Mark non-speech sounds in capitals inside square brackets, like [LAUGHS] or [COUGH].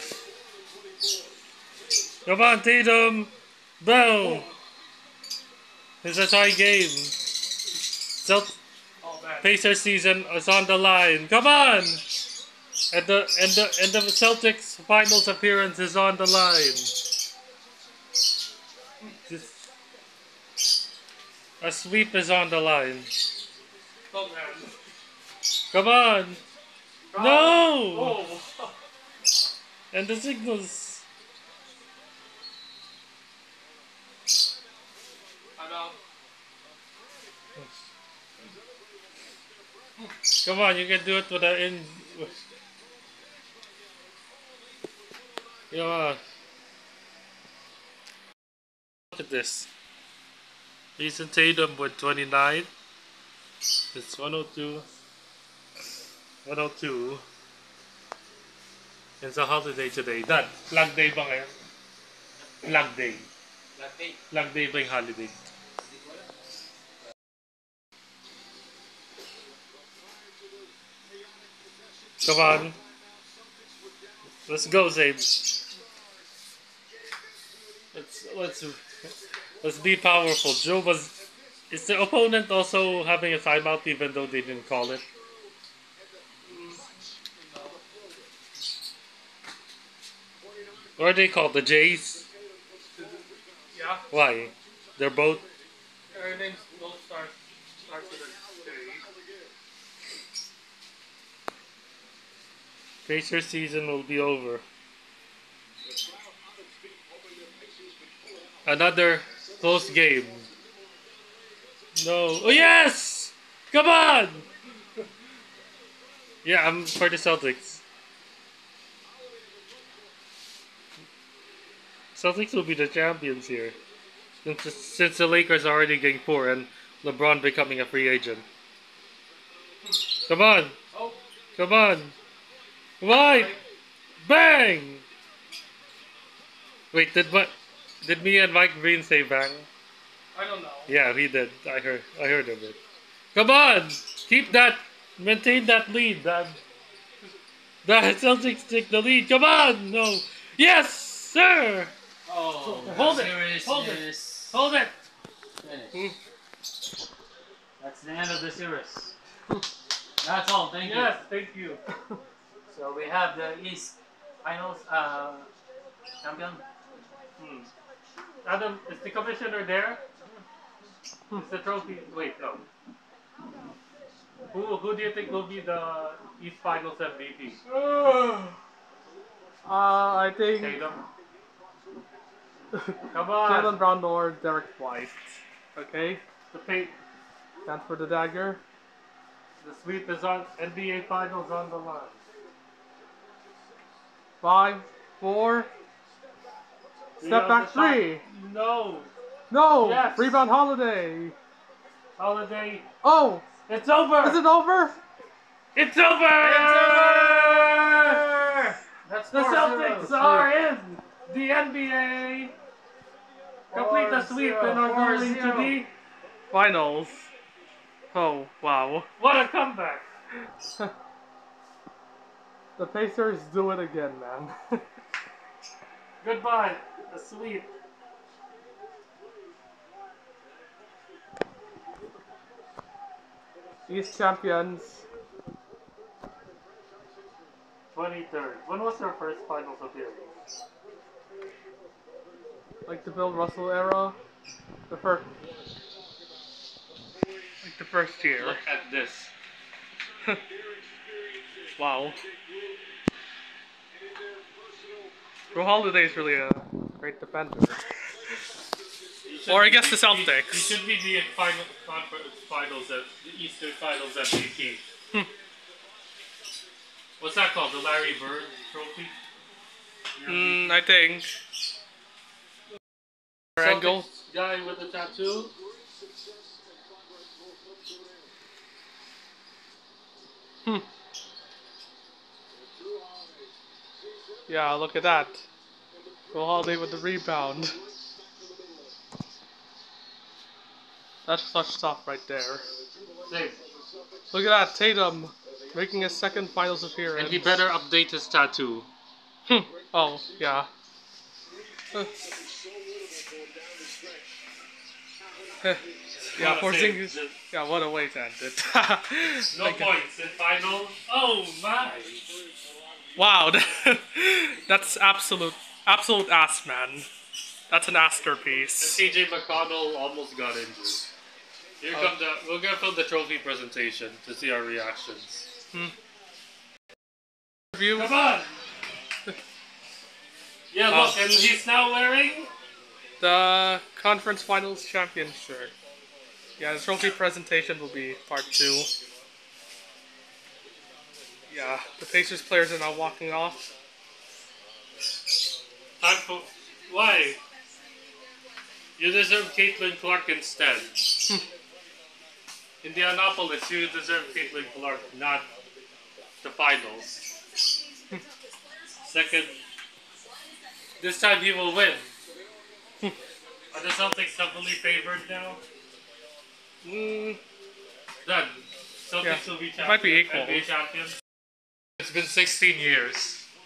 Come on, Tatum! Bell! It's a tie game. Celt-. Pacer season is on the line. Come on! And the and the and the Celtics finals appearance is on the line. Just a sweep is on the line. Come on! No! Oh. And the signals. I'm out. Come on, you can do it with the in. Come on. Look at this. Jayson Tatum with 29. It's 102. 102. It's a holiday today. Dad, flag day ba ngayon? Flag day. Latte. Flag day ba yung holiday? Come on. Let's go, Zabe. Let's let's let's be powerful. Joe was is the opponent also having a timeout even though they didn't call it? What are they called? The Jays? Yeah. Why? They're both Her name's Gold Star. Starts with a J. Pacer season will be over. Another close game. No. Oh yes! Come on! [LAUGHS] Yeah, I'm for the Celtics. Celtics will be the champions here. Since, since the Lakers are already getting poor and LeBron becoming a free agent. Come on! Oh. Come on! Come on! Bang! Wait, did what? Did me and Mike Breen say bang? I don't know. Yeah, he did. I heard. I heard of it. Come on, keep that. Maintain that lead, Dad. The Celtics take the lead. Come on, no. Yes, sir. Oh, Hold it, series hold it. is Hold it. finished. That's the end of the series. That's all. Thank you. Yes, thank you. you. [LAUGHS] So we have the East Finals uh, champion. Hmm. Adam, is the commissioner there? Is the trophy? Wait, no. Who who do you think will be the East Finals MVP? [SIGHS] Uh, I think Tatum. [LAUGHS] Come on. Jaylen Brown or Derrick White. Okay. The paint. Stands for the dagger. the sweep is on. NBA Finals on the line. Five, four. You Step back the shot- three. No. No. Yes. Rebound holiday. Holiday. Oh, It's over. is it over? It's over. That's The Celtics are in the NBA. Complete the sweep and are going to the. Finals. Oh wow. What a comeback! [LAUGHS] The Pacers do it again, man. [LAUGHS] Goodbye. The sweep. East champions. 23rd. When was their first finals appearance? Like the Bill Russell era. The first. Like the first year. Look at this. [LAUGHS] Wow. Jrue Holiday is really a great defender. Or I guess the He, Celtics. he should be the final conference finals at the Eastern Finals MVP. Hmm. What's that called? The Larry Bird Trophy. Mm, I think. Angle. Celtics Guy with the tattoo. Hmm. Yeah, look at that. Go Holiday with the rebound. That's such stuff right there. Same. Look at that, Tatum. making his second finals appearance. And he better update his tattoo. Hmm. oh, yeah. Uh. [LAUGHS] yeah, What a Yeah, what a way to end it. No Like, points in final. Oh my! Wow, [LAUGHS] that's absolute, absolute ass, man. That's an masterpiece. TJ McConnell almost got injured. Here Oh. come the. We're gonna film the trophy presentation to see our reactions. Review. Come on! [LAUGHS] Yeah, Oh. look, and he's now wearing. The conference finals champion shirt. Yeah, the trophy presentation will be part two. Yeah, the Pacers players are now walking off. Time. Why? You deserve Caitlin Clark instead. Hmm. Indianapolis, you deserve Caitlin Clark, not the finals. Hmm. Second, this time he will win. [LAUGHS] Are the Celtics heavily favored now? Mm, Done. Celtics Yeah, will be it champions. might be equal. NBA champions. It's been 16 years.